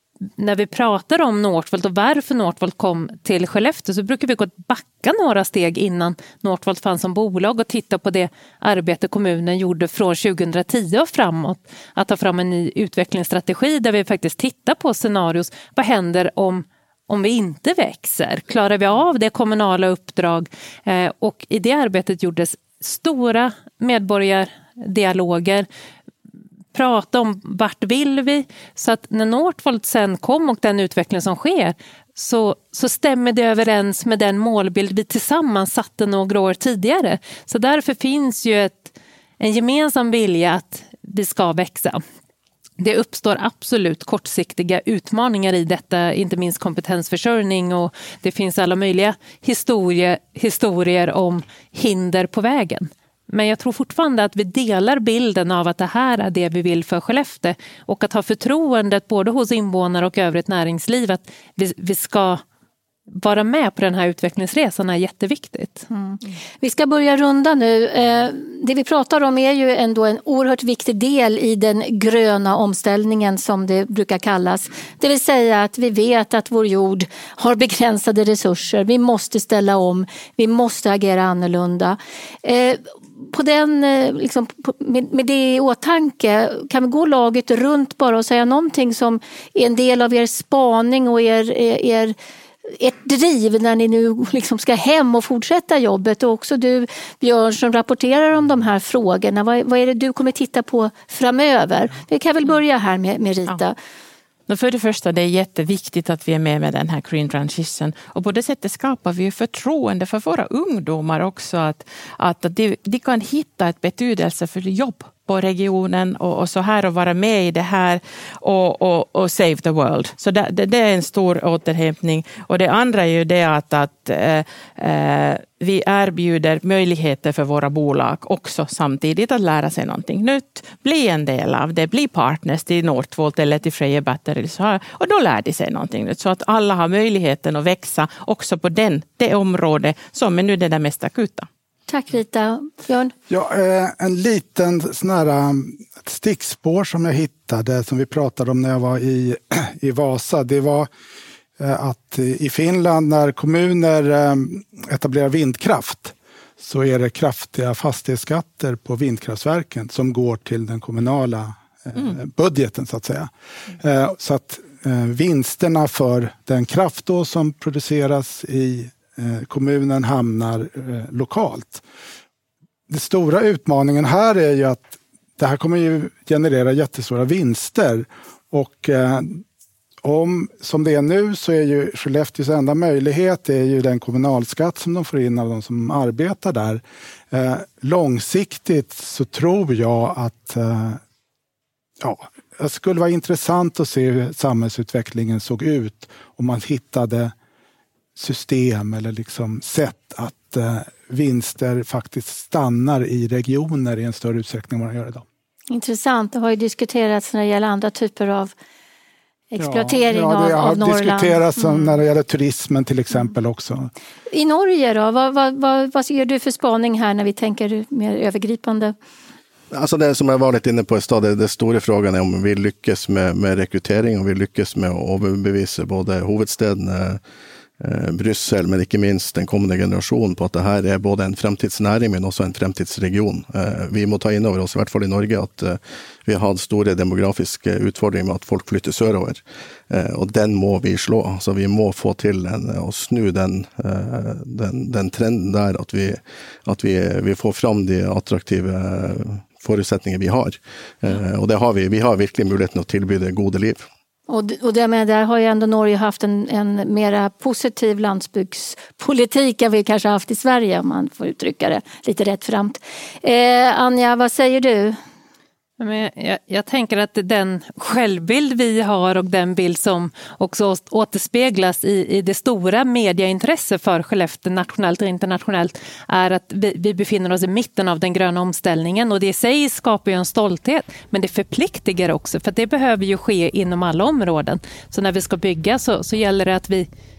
när vi pratar om Northvolt och varför Northvolt kom till Skellefteå så brukar vi gå backa några steg innan Northvolt fanns som bolag och titta på det arbete kommunen gjorde från 2010 och framåt. Att ta fram en ny utvecklingsstrategi där vi faktiskt tittar på scenarios. Vad händer om om vi inte växer? Klarar vi av det kommunala uppdrag? Eh, och i det arbetet gjordes stora medborgardialoger prata om vart vill vi? Så att när Northvolt sen kom och den utveckling som sker så, så stämmer det överens med den målbild vi tillsammans satte några år tidigare. Så därför finns ju ett, en gemensam vilja att vi ska växa. Det uppstår absolut kortsiktiga utmaningar i detta, inte minst kompetensförsörjning och det finns alla möjliga historie, historier om hinder på vägen. Men jag tror fortfarande att vi delar bilden av att det här är det vi vill för Skellefteå och att ha förtroendet både hos invånare och övrigt näringsliv att vi, vi ska vara med på den här utvecklingsresan är jätteviktigt. Mm. Vi ska börja runda nu. Eh, det vi pratar om är ju ändå en oerhört viktig del i den gröna omställningen som det brukar kallas. Det vill säga att vi vet att vår jord har begränsade resurser. Vi måste ställa om. Vi måste agera annorlunda. Eh, på den, eh, liksom, med, med det i åtanke, kan vi gå laget runt bara och säga någonting som är en del av er spaning och er, er ett driv när ni nu liksom ska hem och fortsätta jobbet och också du Björn som rapporterar om de här frågorna. Vad, vad är det du kommer titta på framöver? Vi kan väl börja här med, med Rita. Ja. För det första, det är jätteviktigt att vi är med med den här Green Transition. Och på det sättet skapar vi förtroende för våra ungdomar också. Att, att de, de kan hitta ett betydelsefullt jobb på regionen och, och, så här och vara med i det här och, och, och save the world. Så det, det, det, är en stor återhämtning. Och det andra är ju det att, att eh, eh vi erbjuder möjligheter för våra bolag också samtidigt att lära sig någonting nytt, bli en del av det, bli partners till Northvolt eller till Freja Batteries och då lär de sig någonting nytt. Så att alla har möjligheten att växa också på den, det område som är nu det där mest akuta. Tack Rita. Björn? Ja, eh, en liten sån här, um, stickspår som jag hittade som vi pratade om när jag var i, i Vasa. Det var eh, att i Finland när kommuner eh, etablerar vindkraft så är det kraftiga fastighetsskatter på vindkraftverken som går till den kommunala mm. budgeten så att säga. Så att vinsterna för den kraft som produceras i Eh, kommunen hamnar eh, lokalt. Den stora utmaningen här är ju att det här kommer ju generera jättestora vinster. Och eh, om, som det är nu så är ju Skellefteås enda möjlighet är ju den kommunalskatt som de får in av de som arbetar där. Eh, långsiktigt så tror jag att eh, ja, det skulle vara intressant att se hur samhällsutvecklingen såg ut om man hittade system eller liksom sätt att eh, vinster faktiskt stannar i regioner i en större utsträckning än vad de gör idag. Intressant. Det har ju diskuterats när det gäller andra typer av exploatering ja, ja, det av, av Norrland. Det har diskuterats mm. när det gäller turismen till exempel också. I Norge då? Vad, vad, vad, vad ser du för spaning här när vi tänker mer övergripande? Alltså det som jag var lite inne på i stad, den stora frågan är om vi lyckas med, med rekrytering och vi lyckas med att överbevisa både huvudstaden eh, Eh, Bryssel, men inte minst den kommande generationen, på att det här är både en framtidsnäring men också en framtidsregion. Eh, vi måste ta in över oss, i vart fall i Norge, att eh, vi har stora demografiska utmaningar med att folk flyttar söderöver. Och den må vi slå. Så vi må få till en, och snu den, den, den trenden där att vi, att vi, vi får fram de attraktiva förutsättningar vi har. Och det har vi. Vi har verkligen möjligheten att tillbyda goda liv. Och, och det med, där har ju ändå Norge haft en, en mera positiv landsbygdspolitik än vi kanske haft i Sverige om man får uttrycka det lite rättframt. Eh, Anja, vad säger du? Men jag, jag, tänker att den självbild vi har och den bild som också återspeglas i, i det stora mediaintresset för Skellefteå nationellt och internationellt är att vi, vi, befinner oss i mitten av den gröna omställningen och det i sig skapar ju en stolthet men det förpliktigar också för det behöver ju ske inom alla områden. Så när vi ska bygga så, så gäller det att vi,